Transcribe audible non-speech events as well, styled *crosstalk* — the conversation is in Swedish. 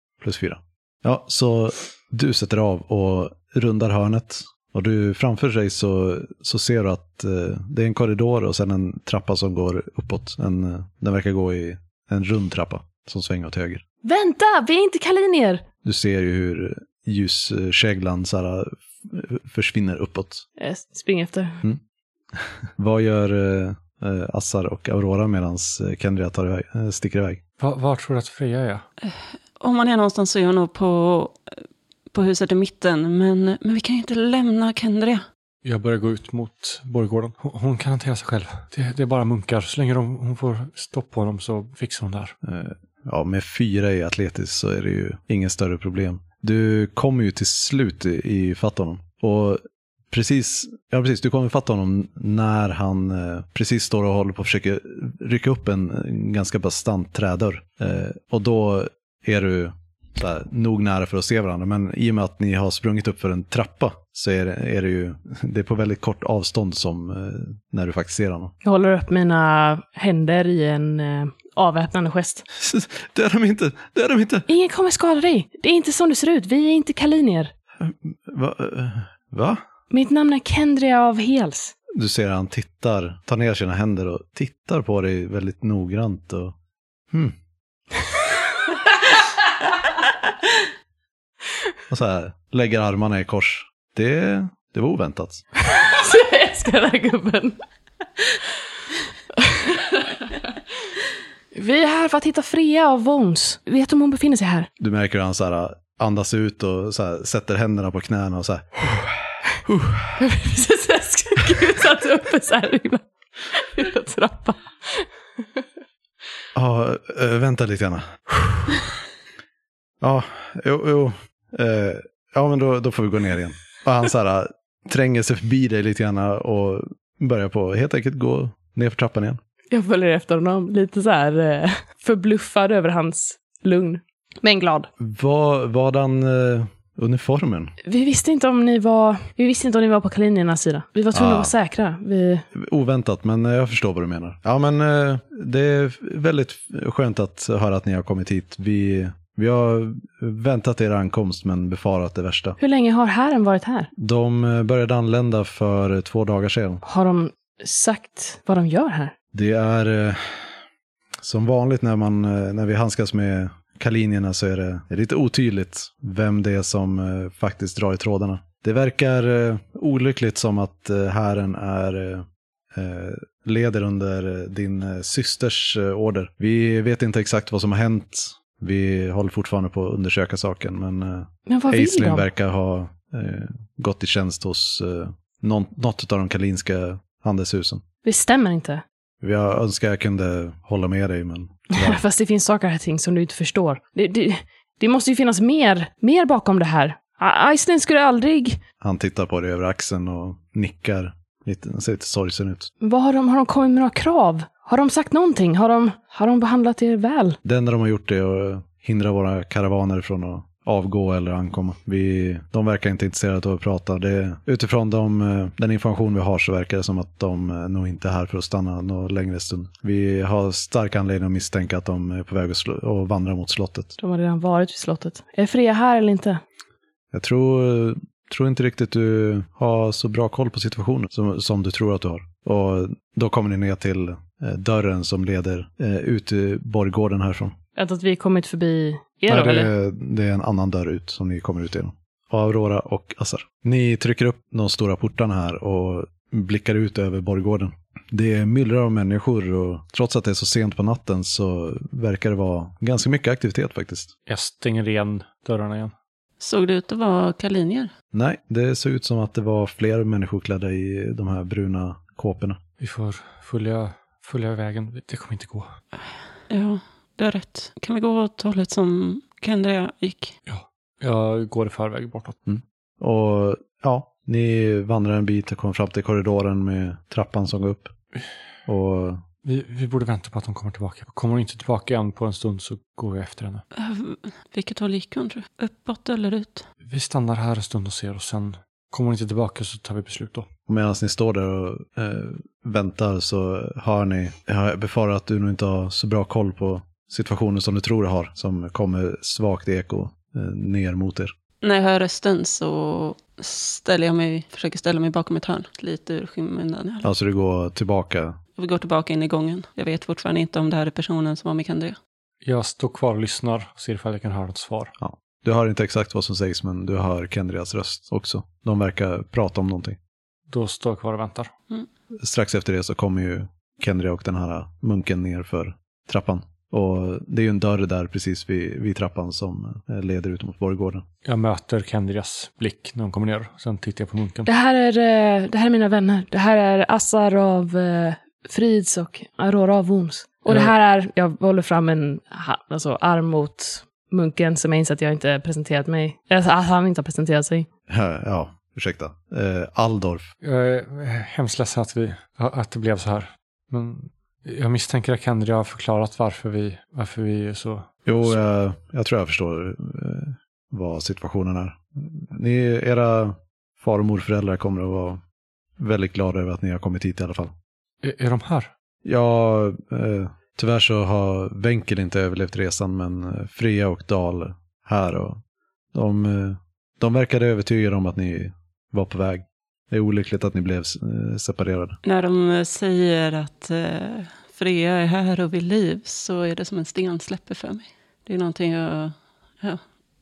plus fyra? Ja, så du sätter av och rundar hörnet Och du framför sig så, så ser du att eh, det är en korridor och sen en trappa som går uppåt. En, eh, den verkar gå i en rund trappa som svänger åt höger. Vänta, vi är inte kalinier! Du ser ju hur ljuskäglan så här, f- försvinner uppåt. Jag springer efter. *laughs* Vad gör eh, eh, Assar och Aurora medan Kendria tar iväg, eh, sticker iväg? Va, var tror du att Freja är? Om man är någonstans så är jag nog på, på huset i mitten. Men, men vi kan ju inte lämna Kendria. Jag börjar gå ut mot borggården. Hon, hon kan hantera sig själv. Det, det är bara munkar. Så länge de, hon får stopp på dem så fixar hon det här. Eh, Ja, med fyra i atletiskt så är det ju inget större problem. Du kommer ju till slut i, fatt honom. Och precis, ja precis, du kommer fatta honom när han eh, precis står och håller på att försöka rycka upp en, en ganska bastant trädörr. Eh, och då är du så här, nog nära för att se varandra, men i och med att ni har sprungit upp för en trappa så är det, är det ju, det är på väldigt kort avstånd som eh, när du faktiskt ser honom. Jag håller upp mina händer i en eh, avväpnande gest. *laughs* Döda dem inte, döda dem inte! Ingen kommer skada dig. Det är inte som det ser ut. Vi är inte kalinier. Va? eh, Va? Mitt namn är Kendria av Hels. Du ser han tittar, tar ner sina händer och tittar på dig väldigt noggrant och... Hmm. Och så här, lägger armarna i kors. Det, det var oväntat. *laughs* jag älskar den här gubben. Vi är här för att hitta Freja av Vons. Vet du om hon befinner sig här? Du märker hur han så här, andas ut och så här, sätter händerna på knäna och så här. Precis, *laughs* jag skulle satt uppe så här i trappa. Ja, äh, vänta lite grann. Ja, jo, jo. Eh, ja, men då, då får vi gå ner igen. Och han så här, tränger sig förbi dig lite grann och börjar på helt enkelt gå ner för trappan igen. Jag följer efter honom, lite så här eh, förbluffad över hans lugn. Men glad. Vad var den eh, uniformen? Vi visste inte om ni var, vi visste inte om ni var på kaliniernas sida. Vi var tvungna Ah. att vara säkra. Vi, Oväntat, men eh, jag förstår vad du menar. Ja, men eh, det är väldigt skönt att höra att ni har kommit hit. Vi, vi har väntat er ankomst, men befarat det värsta. hur länge har herren varit här? De eh, började anlända för två dagar sedan. Har de sagt vad de gör här? Det är eh, som vanligt när, man, eh, när vi handskas med kalinierna så är det, är lite otydligt vem det är som eh, faktiskt drar i trådarna. Det verkar eh, olyckligt som att eh, hären är, eh, eh, leder under eh, din eh, systers eh, order. Vi vet inte exakt vad som har hänt. Vi håller fortfarande på att undersöka saken, men eh, Men Aislinn verkar ha eh, gått i tjänst hos eh, någon, något av de kalinska handelshusen. Det stämmer inte. Jag önskar jag kunde hålla med dig, men. *laughs* Fast det finns saker och ting som du inte förstår. Det, det, det måste ju finnas mer, mer bakom det här. Iceland skulle aldrig... han tittar på dig över axeln och nickar. Lite, han ser lite sorgsen ut. Vad har de, har de kommit med några krav? Har de sagt någonting? Har de, har de behandlat er väl? Det enda de har gjort är att hindra våra karavaner från att avgå eller ankomma. Vi, de verkar inte intresserade av att prata. Det, utifrån de, eh, den information vi har så verkar det som att de eh, nog inte är här för att stanna någon längre stund. Vi har stark anledning att misstänka att de är på väg att, slå, att vandra mot slottet. De har redan varit vid slottet. Är Freja här eller inte? Jag tror, tror inte riktigt du har så bra koll på situationen som, som du tror att du har. Och då kommer ni ner till eh, dörren som leder eh, ut i borggården härifrån. Att, att vi kommit förbi er Nej, då, det, eller? är, det är en annan dörr ut som ni kommer ut genom. Aurora och Assar. Ni trycker upp de stora portarna här och blickar ut över borggården. Det är myllrar av människor och trots att det är så sent på natten så verkar det vara ganska mycket aktivitet faktiskt. Jag stänger igen dörrarna igen. Såg det ut att vara kalinier? Nej, det ser ut som att det var fler människor klädda i de här bruna kåporna. Vi får följa, följa vägen. Det kommer inte gå. Ja, du har rätt. Kan vi gå åt hållet som Kendria gick? Jag går i förväg bortåt. Och ja, ni vandrar en bit och kommer fram till korridoren med trappan som går upp. Och Vi, vi borde vänta på att hon kommer tillbaka. Kommer hon inte tillbaka än på en stund så går vi efter henne. Äh, Vilket håll gick hon? Uppåt eller ut? Vi stannar här en stund och ser och sen kommer hon inte tillbaka så tar vi beslut då. medan ni står där och eh, väntar så hör ni, jag befarar att du nog inte har så bra koll på situationen som du tror du har, som kommer svagt eko eh, ner mot er. När jag hör rösten så ställer jag mig, försöker ställa mig bakom ett hörn. Lite ur skymundan. Alltså du går tillbaka. Vi går tillbaka in i gången. Jag vet fortfarande inte om det här är personen som var med Kandre. Jag står kvar och lyssnar och ser ifall jag kan höra något svar. Du hör inte exakt vad som sägs men du hör Kendrias röst också. De verkar prata om någonting. Då står jag kvar och väntar. Strax efter det så kommer ju Kendria och den här munken ner för trappan. Och det är ju en dörr där precis vid, vid trappan som eh, leder ut mot borggården. Jag möter Kendrias blick när hon kommer ner. Sen tittar jag på munken. Det här är, eh, det här är mina vänner. Det här är Assar av eh, Frids och Aurora av Wons. Och det här är, jag håller fram en alltså, arm mot munken som jag inser att jag inte presenterat mig. Alltså, att han inte har presenterat sig. Ja, ja ursäkta. Eh, Aldorf. Jag är hemskt ledsen att, vi, att det blev så här. Men jag misstänker att Kendria har förklarat varför vi, varför vi är så... Jo, jag, jag tror jag förstår eh, vad situationen är. Ni, era far och morföräldrar kommer att vara väldigt glada över att ni har kommit hit i alla fall. Är, är de här? Ja, eh, tyvärr så har Wenkel inte överlevt resan, men eh, Freja och Dal här och de, eh, de verkade övertygade om att ni var på väg. Det är olyckligt att ni blev eh, separerade. När de säger att eh, Freja är här och vid liv så är det som en sten släpper för mig. Det är någonting jag ja,